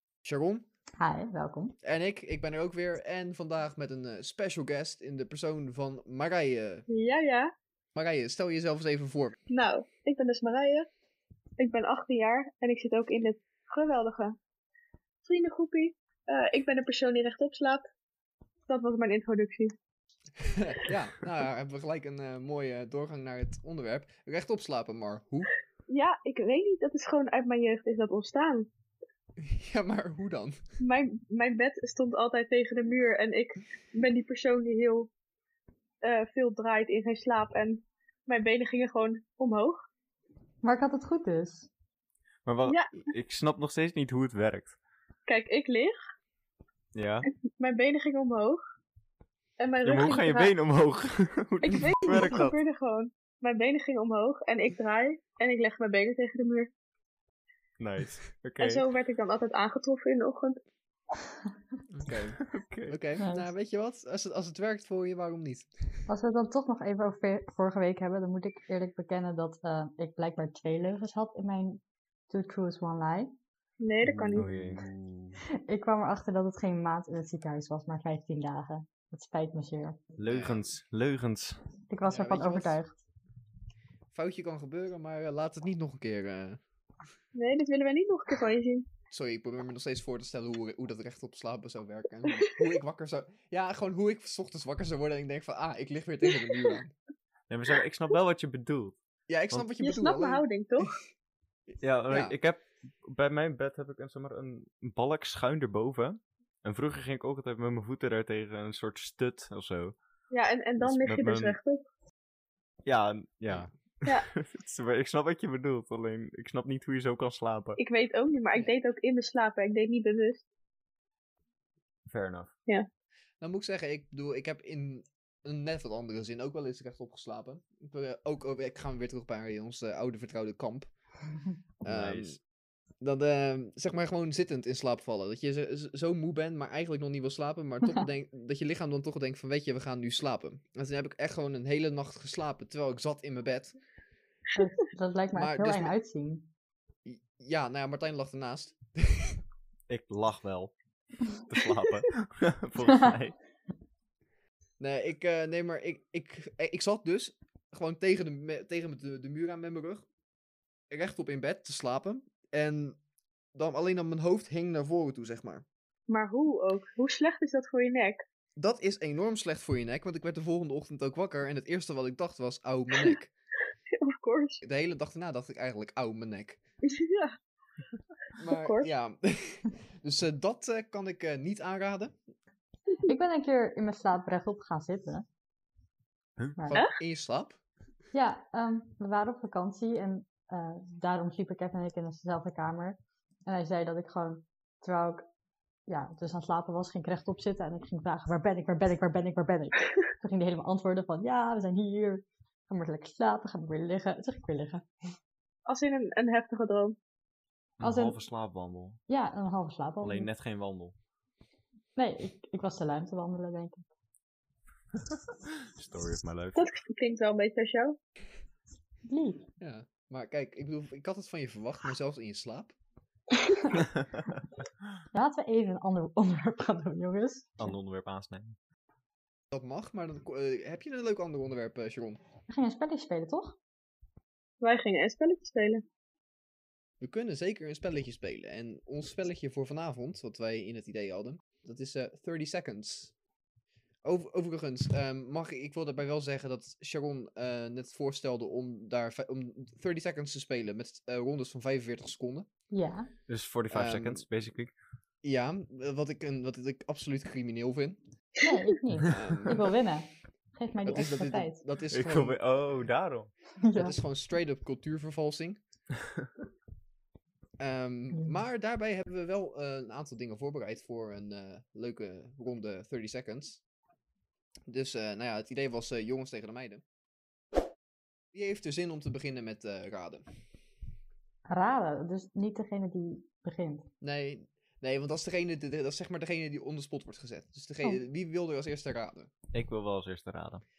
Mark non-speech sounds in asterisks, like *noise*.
Sharon. Hi, welkom. En ik, ik ben er ook weer. En vandaag met een eh, special guest in de persoon van Marije. Ja, ja. Marije, stel jezelf eens even voor. *laughs* Nou, ik ben dus Marije. Ik ben 18 jaar en ik zit ook in dit geweldige vriendengroepie. Eh, ik ben een persoon die rechtop slaapt. Dat was mijn introductie. ja, nou ja, hebben we gelijk een eh, mooie doorgang naar het onderwerp. Rechtop slapen, maar hoe? *laughs* Ja, ik weet niet. Dat is gewoon uit mijn jeugd is dat ontstaan. ja, maar hoe dan? Mijn, mijn bed stond altijd tegen de muur en ik ben die persoon die heel eh, veel draait in zijn slaap. En mijn benen gingen gewoon omhoog. Maar ik had het goed dus. Maar wat, Ja. ik snap nog steeds niet hoe het werkt. Kijk, ik lig. Ja. Mijn benen gingen omhoog. En mijn ja rug maar hoe ging gaan je draaien. benen omhoog? *laughs* hoe *laughs* Ik de fuck weet niet, het werkt dat? gebeurde gewoon. Mijn benen gingen omhoog en ik draai en ik leg mijn benen tegen de muur. Nice. Oké. En zo werd ik dan altijd aangetroffen in de ochtend. Oké, Oké. oké. Nice. Nou, weet je wat? Als het, als het werkt voor je, waarom niet? Als we het dan toch nog even over ve- vorige week hebben, dan moet ik eerlijk bekennen dat eh, ik blijkbaar twee leugens had in mijn Two Truths One Lie. Nee, dat kan niet. Oei, oei. Ik kwam erachter dat het geen maand in het ziekenhuis was, maar 15 dagen. Het spijt me zeer. Leugens, leugens. Ik was Ja, ervan weet je wat? overtuigd. *laughs* Foutje kan gebeuren, maar eh, laat het niet nog een keer... eh, Nee, dit willen wij niet nog een keer van je zien. Sorry, ik probeer me nog steeds voor te stellen hoe, hoe dat recht op slapen zou werken. En hoe, hoe ik wakker zou... Ja, gewoon hoe ik 's ochtends wakker zou worden en ik denk van... Ah, ik lig weer tegen de muur aan. Nee, maar zeg, ik snap wel wat je bedoelt. Ja, ik snap Want- wat je, Je, bedoelt. snapt mijn alleen- houding, *laughs* toch? Ja, maar Ja. ik heb... Bij mijn bed heb ik een, zeg maar, een balk schuin erboven. En vroeger ging ik ook altijd met mijn voeten daar tegen een soort stut of zo. Ja, en, en dan Dus lig met je dus mijn- rechtop. Ja, en- ja. *laughs* Ja. Maar ik snap wat je bedoelt, alleen ik snap niet hoe je zo kan slapen. Ik weet ook niet, maar ik deed ook in mijn slapen. Ik deed niet bewust. Fair enough. Nou moet ik zeggen, ik bedoel, ik heb in een net wat andere zin ook wel eens rechtop geslapen. Ik, ben, eh, ook, ook- ik ga weer terug bij ons eh, oude vertrouwde kamp. Ehm, Nice. Dat, ehm, zeg maar gewoon zittend in slaap vallen. Dat je zo, zo- zo moe bent, maar eigenlijk nog niet wil slapen. Maar *laughs* toch denk, dat je lichaam dan toch denkt van, weet je, we gaan nu slapen. En toen heb ik echt gewoon een hele nacht geslapen, terwijl ik zat in mijn bed. Dat, dat lijkt me Maar echt heel dus eng met- uitzien. Ja, nou ja, Martijn lag ernaast. Ik lach *laughs* wel. Te slapen. *laughs* Volgens mij. Nee, ik, eh, nee maar ik, ik, eh, ik zat dus gewoon tegen, de, me- tegen de, de muur aan met mijn rug. Rechtop in bed te slapen. En dan alleen dan mijn hoofd hing naar voren toe, zeg maar. Maar hoe ook? Hoe slecht is dat voor je nek? *laughs* Dat is enorm slecht voor je nek, want ik werd de volgende ochtend ook wakker. En het eerste wat ik dacht was, auw, mijn nek. Of course. *laughs* De hele dag daarna dacht ik eigenlijk, auw, mijn nek. ja. Maar course. ja, *laughs* dus eh, dat eh, kan ik eh, niet aanraden. Ik ben een keer in mijn slaap rechtop gaan zitten. Gewoon in je slaap. Ja, ehm, we waren op vakantie en eh, daarom sliepen Kevin en ik in dezelfde kamer. En hij zei dat ik gewoon, terwijl ik ja, dus aan het slapen was, ging ik rechtop zitten en ik ging vragen, waar ben ik, waar ben ik, waar ben ik, waar ben ik? Toen ging hij helemaal antwoorden van, ja, we zijn hier, ga maar lekker slapen, ga maar weer liggen. Toen ging ik weer liggen. Als in een, een heftige droom. Een Als een- halve slaapwandel. Ja, en een halve slaap al. Alleen net geen wandel. Nee, ik, ik was te lui om te wandelen, denk ik. Story of my *laughs* life. Dat klinkt wel een beetje als jou. Lief. Ja, maar kijk, ik bedoel, ik had het van je verwacht, maar zelfs in je slaap. Laten we even een ander *laughs* onderwerp gaan doen, jongens. *laughs* Ander onderwerp aansnijden. Dat mag, maar dan, ko- eh, heb je een leuk ander onderwerp, eh, Sharon? We gingen een spelletje spelen, toch? Wij gingen een spelletje spelen. We kunnen zeker een spelletje spelen. En ons spelletje voor vanavond, wat wij in het idee hadden, dat is eh 30 Seconds. Over, overigens, ehm, mag, ik ik wil daarbij wel zeggen dat Sharon eh, net voorstelde om, daar, vij- om 30 Seconds te spelen met eh, rondes van 45 seconden. Ja. Dus 45 Ehm, seconds, basically. Ja, eh, wat ik, een, wat ik absoluut crimineel *laughs* vind. Nee, ik niet. Ehm, Ik wil winnen. Geef mij die dat, is, dat, extra is, tijd. dat, is Ik kom gewoon, weer... Oh, daarom. *laughs* Ja. dat is gewoon straight-up cultuurvervalsing. Ehm, Hmm. Maar daarbij hebben we wel eh, een aantal dingen voorbereid voor een eh, leuke ronde 30 seconds. Dus eh, nou ja, het idee was eh, jongens tegen de meiden. Wie heeft er zin om te beginnen met eh, raden? Raden, dus niet degene die begint. Nee, nee want dat is, degene, de- de- dat is zeg maar degene die on the spot wordt gezet. Dus degene, wie wil er als eerste raden? Ik wil wel als eerste raden.